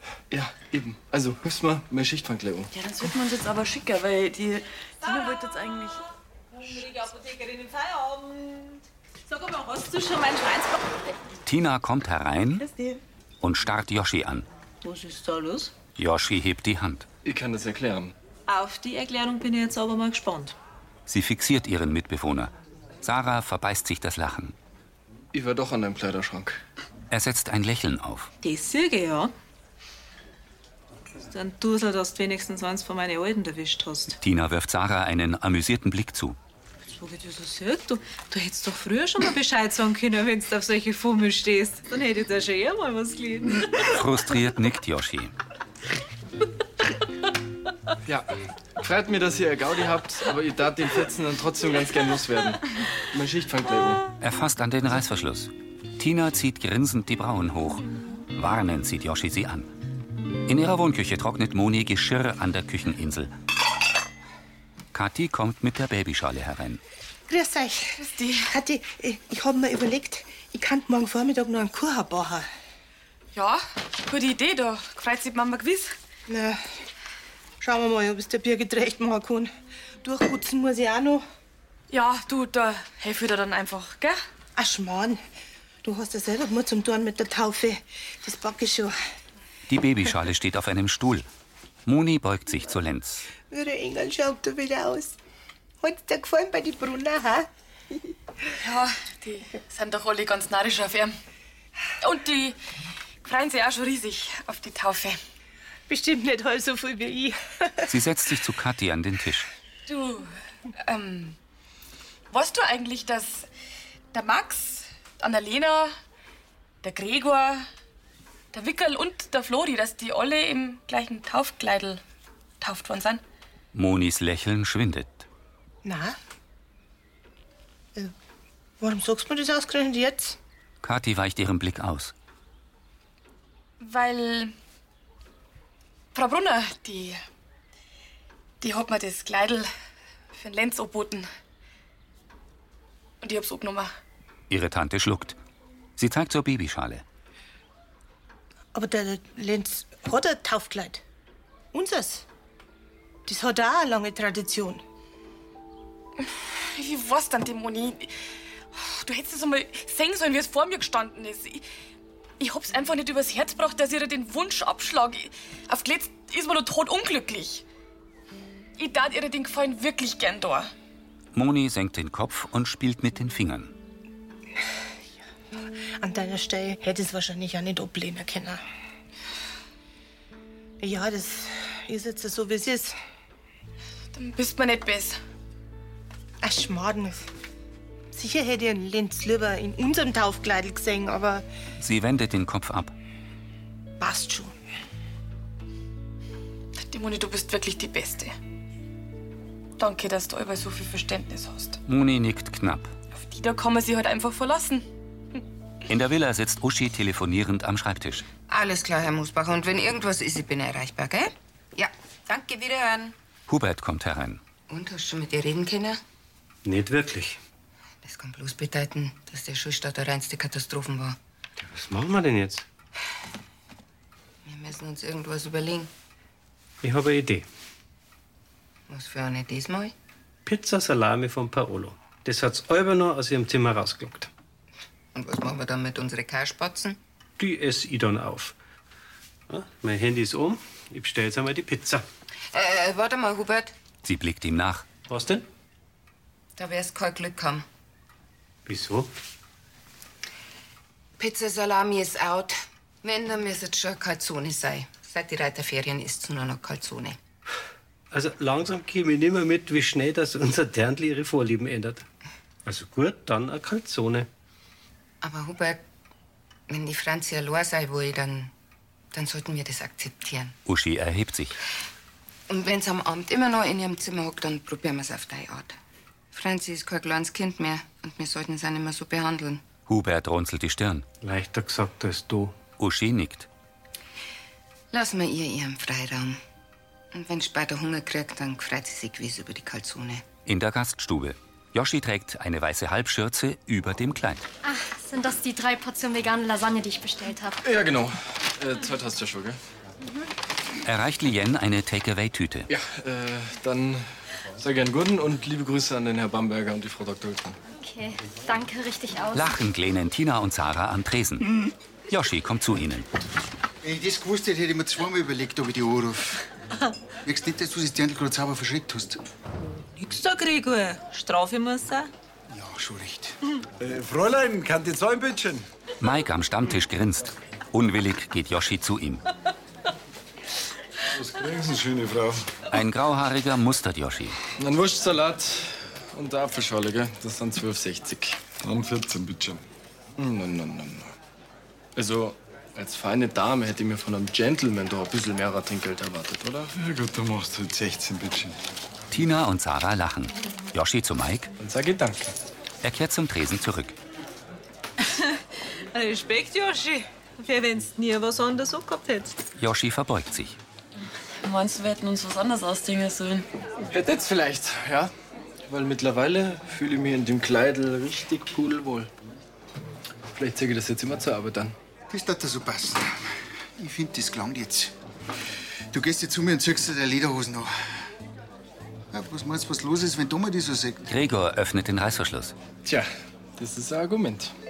Ja, eben. Also, hilfst mal, meine Schichtverkleidung. Ja, das wird uns jetzt aber schicker, weil die Tina wollte jetzt eigentlich... Hungrige Apothekerin im Feierabend. Sag mal, hast du schon meinen Schweinsbach? Tina kommt herein Christi. und starrt Yoshi an. Was ist da los? Yoshi hebt die Hand. Ich kann das erklären. Auf die Erklärung bin ich jetzt aber mal gespannt. Sie fixiert ihren Mitbewohner. Sarah verbeißt sich das Lachen. Ich war doch an deinem Kleiderschrank. Er setzt ein Lächeln auf. Das sehe ich ja. Ist ein Dusel, dass du wenigstens eins von meinen Alten erwischt hast. Tina wirft Sarah einen amüsierten Blick zu. Sag ich dir so sehr, du, du hättest doch früher schon mal Bescheid sagen können, wenn du auf solche Fummel stehst. Dann hätte ich dir schon eher mal was gelesen. Frustriert nickt Yoshi. Ja, freut mich, dass ihr eine Gaudi habt, aber ihr darf den Fetzen dann trotzdem ganz gern loswerden. Meine Schichtverkleidung. Er fasst an den Reißverschluss. Tina zieht grinsend die Brauen hoch. Warnend sieht Yoshi sie an. In ihrer Wohnküche trocknet Moni Geschirr an der Kücheninsel. Kathi kommt mit der Babyschale herein. Grüß euch. Grüß dich. Kathi, äh, ich habe mir überlegt, ich kann morgen Vormittag noch einen Kuchen backen. Ja, gute Idee, da freut sich Mama gewiss. Na, schauen wir mal, ob es der Birgit recht machen kann. Durchputzen muss ich auch noch. Ja, du, da helfe ich dir dann einfach, gell? Ach, Schmarrn. Du hast ja selber Mut zum Tun mit der Taufe. Das backe ich schon. Die Babyschale steht auf einem Stuhl. Moni beugt sich zu Lenz. Nur der Engel schaut da wieder aus. Hat's dir gefallen bei den Brunner, ha? Ja, die sind doch alle ganz narrisch auf ihn. Und die freuen sich auch schon riesig auf die Taufe. Bestimmt nicht halb so viel wie ich. Sie setzt sich zu Kathi an den Tisch. Du, ähm, weißt du eigentlich, dass der Max, Annalena, der Gregor, der Wickel und der Flori, dass die alle im gleichen Taufkleidel tauft worden sind? Monis Lächeln schwindet. Na? Äh, warum sagst du mir das ausgerechnet jetzt? Kathi weicht ihren Blick aus. Weil Frau Brunner, die, die hat mir das Kleidel für den Lenz angeboten. Und ich hab's abgenommen. Ihre Tante schluckt. Sie zeigt zur Babyschale. Aber der Lenz hat ein Taufkleid. Unsers. Das hat auch eine lange Tradition. Wie war's dann, Dämonie? Du hättest es einmal sehen sollen, wie es vor mir gestanden ist. Ich, ich hab's einfach nicht übers Herz gebracht, dass ich ihr den Wunsch abschlag. Ich- Auf Glitz ist man nur tot unglücklich. Ich tat ihr den Gefallen wirklich gern da. Moni senkt den Kopf und spielt mit den Fingern. An deiner Stelle hätte ich es wahrscheinlich auch nicht ablehnen können. Ja, das ist jetzt so, wie es ist. Dann bist du mir nicht besser. Ach, Schmarrn. Sicher hätte ich einen Lenz lieber in unserem Taufkleidel gesehen, aber Sie wendet den Kopf ab. passt schon. Die Moni, du bist wirklich die Beste. Danke, dass du immer so viel Verständnis hast. Moni nickt knapp. Auf die da kann man sich halt einfach verlassen. In der Villa sitzt Uschi telefonierend am Schreibtisch. Alles klar, Herr Musbacher. Und wenn irgendwas ist, ich bin erreichbar, gell? Ja, danke, wiederhören. Hubert kommt herein. Und hast du schon mit ihr reden können? Nicht wirklich. Das kann bloß bedeuten, dass der Schulstadt der reinste Katastrophen war. Was machen wir denn jetzt? Wir müssen uns irgendwas überlegen. Ich habe eine Idee. Was für eine diesmal? Pizza Salami von Paolo. Das hat's Alberner aus ihrem Zimmer rausgelockt. Und was machen wir dann mit unseren Karspatzen? Die esse ich dann auf. Ja, mein Handy ist um. Ich bestelle jetzt einmal die Pizza. Äh, warte mal, Hubert. Sie blickt ihm nach. Was denn? Da wär's kein Glück haben. Wieso? Pizza Salami ist out. Wenn, dann müsste es schon Calzone sein. Seit die Reiterferien ist es nur noch Calzone. Also langsam käme ich nicht mehr mit, wie schnell das unser Terndl ihre Vorlieben ändert. Also gut, dann eine Kalzone. Aber Hubert, wenn die Franzi allein sein will, dann, dann sollten wir das akzeptieren. Uschi erhebt sich. Und wenn's am Abend immer noch in ihrem Zimmer hockt, dann probieren wir's auf deine Art. Franzi ist kein kleines Kind mehr und wir sollten sie auch nicht mehr so behandeln. Hubert runzelt die Stirn. Leichter gesagt als du. Uschi nickt. Lass mir ihr ihren Freiraum. Und wenn sie später Hunger kriegt, dann freut sie sich gewiss über die Kalzone. In der Gaststube. Yoshi trägt eine weiße Halbschürze über dem Kleid. Ach, Ah, sind das die drei Portionen vegane Lasagne, die ich bestellt habe? Ja, genau. Äh, Zeit hast du ja schon, gell? Erreicht Lien eine Takeaway-Tüte. Ja, äh, dann sehr gern Guten und liebe Grüße an den Herr Bamberger und die Frau Dr. Hülsmann. Okay, danke, richtig aus. Lachend lehnen Tina und Sarah am Tresen. Yoshi kommt zu ihnen. Wenn ich das gewusst hätte, hätte ich mir zweimal überlegt, ob ich die anrufe. Merkst nicht, dass du das Dirndl gerade sauber verschreckt hast? Nix da, Gregor. Strafe muss er. Ja, schon recht. Äh, Fräulein, kann die zahlen, bitteschön? Mike am Stammtisch grinst. Unwillig geht Yoshi zu ihm. Was kriegen Sie, schöne Frau? Ein grauhaariger mustert Yoshi. Ein Wurstsalat und eine Apfelschorle, gell? Das sind Mm, 12,60. Um 14, bitteschön. No, no, no, no. Also, als feine Dame hätte ich mir von einem Gentleman doch ein bisschen mehr Trinkgeld erwartet, oder? Ja gut, du machst halt 16, bitteschön. Tina und Sarah lachen. Yoshi zu Mike. Und sage Danke. Er kehrt zum Tresen zurück. Respekt, Joschi. Für wenn's nie was anderes angehabt hättest. Yoshi verbeugt sich. Meinst du, wir hätten uns was anderes ausdenken sollen? Hätte jetzt vielleicht, ja. Weil mittlerweile fühle ich mich in dem Kleidel richtig pudelwohl. Vielleicht zeige ich das jetzt immer zur Arbeit an. Das hat dir so passen. Ich finde, das gelangt jetzt. Du gehst jetzt zu mir und ziehst dir deine Lederhosen an. Ja, was meinst du, was los ist, wenn du mir die so sagt? Gregor öffnet den Reißverschluss. Tja, das ist ein Argument.